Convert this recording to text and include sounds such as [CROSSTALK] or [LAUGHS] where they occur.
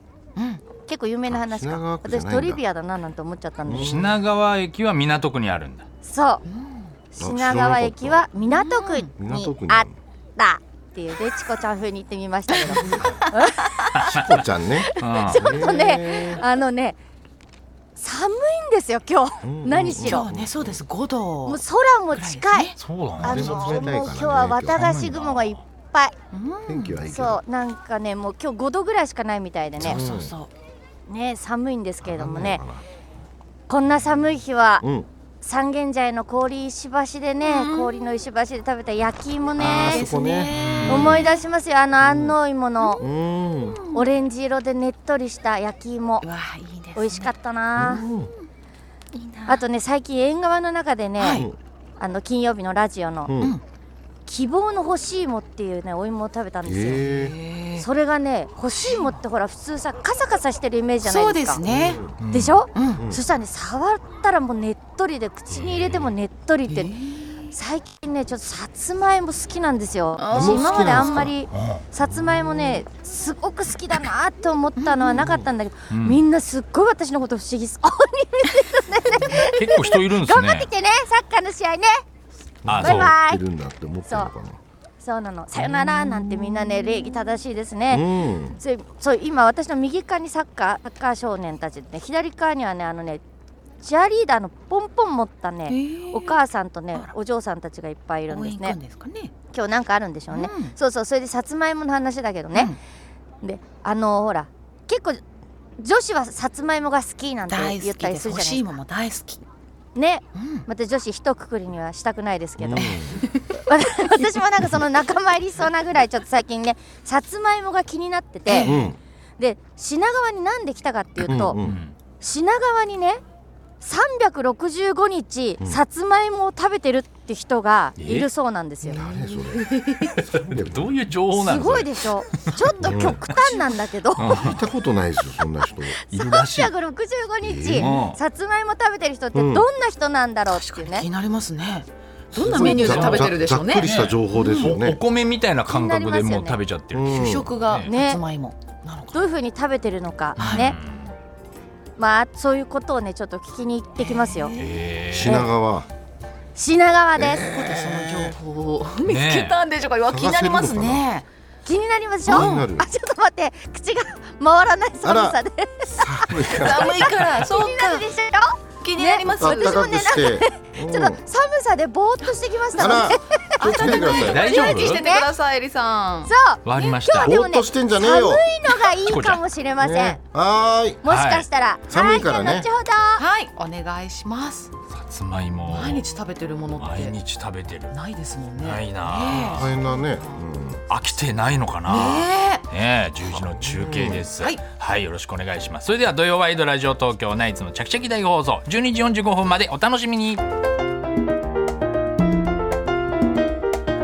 うん結構有名な話あ品川か区じゃない私んだトリビアだななんて思っちゃったんですけど、品川駅は港区にあるんだそう知らなかった品川駅は港区港に区にあったっていうでチコちゃん風に言ってみましたけどチコちゃんねうん [LAUGHS] ちょっとねあのね寒いんですよ今日、うん何しろ今日はねそうです5度もう空もぐら近いいですそうだあねの風も冷たいからねもう今日は綿菓子雲がいっぱいうん天気はいいけどそうなんかねもう今日5度ぐらいしかないみたいでねそうそうね寒いんですけれども上ねがんないこんな寒い日はのかなうん三軒茶屋の氷石橋でねうん氷の石橋で食べた焼き芋ねあそうーそこね思い出しますよあの安納芋のうんオレンジ色でねっとりした焼き芋うわいいですね美味しかったなうんいいなあとね最近縁側の中でね、はいあの金曜日のラジオうのん「希望の欲しい芋」っていうねお芋を食べたんですよ、えーへーそれがね欲しいもってほら普通さカサカサしてるイメージじゃなそういでですかすねでしょ、うんんそしたらね触ったらもうねっとりで口に入れてもねっとりって、最近ねちょっとさつまいも好きなんですよあ私芋好き今まであんまなりさつまいもねすごく好きだなと思ったのはなかったんだけど、んみんなすっごい私のこと不思議す結構人いるんです頑張っねてきてねサッカーの試合ねあバそイうバいイるんだって思ってるのかそうなのさよならなんてみんなね礼儀正しいですね、なうんそうそう今私の右側にサッカーサッカー少年たちで、ね、左側にはねあのねチアリーダーのポンポン持ったね、お母さんとねあらお嬢さんたちがいっぱいいるん応で援す行くんねですかね今日なんかあるんでしょうね、うんそうそうそれでさつまいもの話だけどね、であのほら結構女子はさつまいもが好きなんて大言好っきたりですする欲じゃしないいもの大好きねうんまた女子一括りにはしたくないですけど、うん [LAUGHS] 私もなんかその仲間入りしそうなぐらいちょっと最近ねさつまいもが気になってて、うんで品川になんで来たかっていうと、うんうん品川にね365日うんさつまいもを食べてるって人がえいるそうなんですよ。誰それどういう情報なすんごいでしょちょっと極端なんだけど聞いたことないですよそんな人いるらしい365日、うんさつまいも食べてる人ってどうんんな人なんだろうっていう気にね、なりますねどんなメニューで食べてるでしょうざざっくねりした情報ですよおおね米みたいな感覚でもう気になりますよね食べちゃってるうん主食がねさつまいもなのかどういうふうに食べてるのかはいね、まあそういうことをねちょっと聞きに行ってきますよえー品川品川です、どこでその情報を見ねつけたんでしょうか、わ気になりますね気になりますでしょ気になるあちょっと待って口が回らない寒さで気寒いから寒いから [LAUGHS] そうになかるでしょ気になります、暖ねかくしてちょっと寒さでぼーっとしてきましたあのらで気をつけてくださ大いリ丈ライ夫チしててくださいエリさんそう割りましたでぼーもっねとしてんじゃねえよ寒いのがいいかもしれません、ねはーいもしかしたら、はい、寒いからねじゃあ後ほどはいお願いしますさつまいも毎日食べてるものっ毎て日食べてるないですもんねないねな大変だね飽きてないのかえなねねえ10時の中継ですうんはいはいよろしくお願いしますそれでは土曜ワイドラジオ東京ナイツのちゃきちゃき大放送12時45分までお楽しみに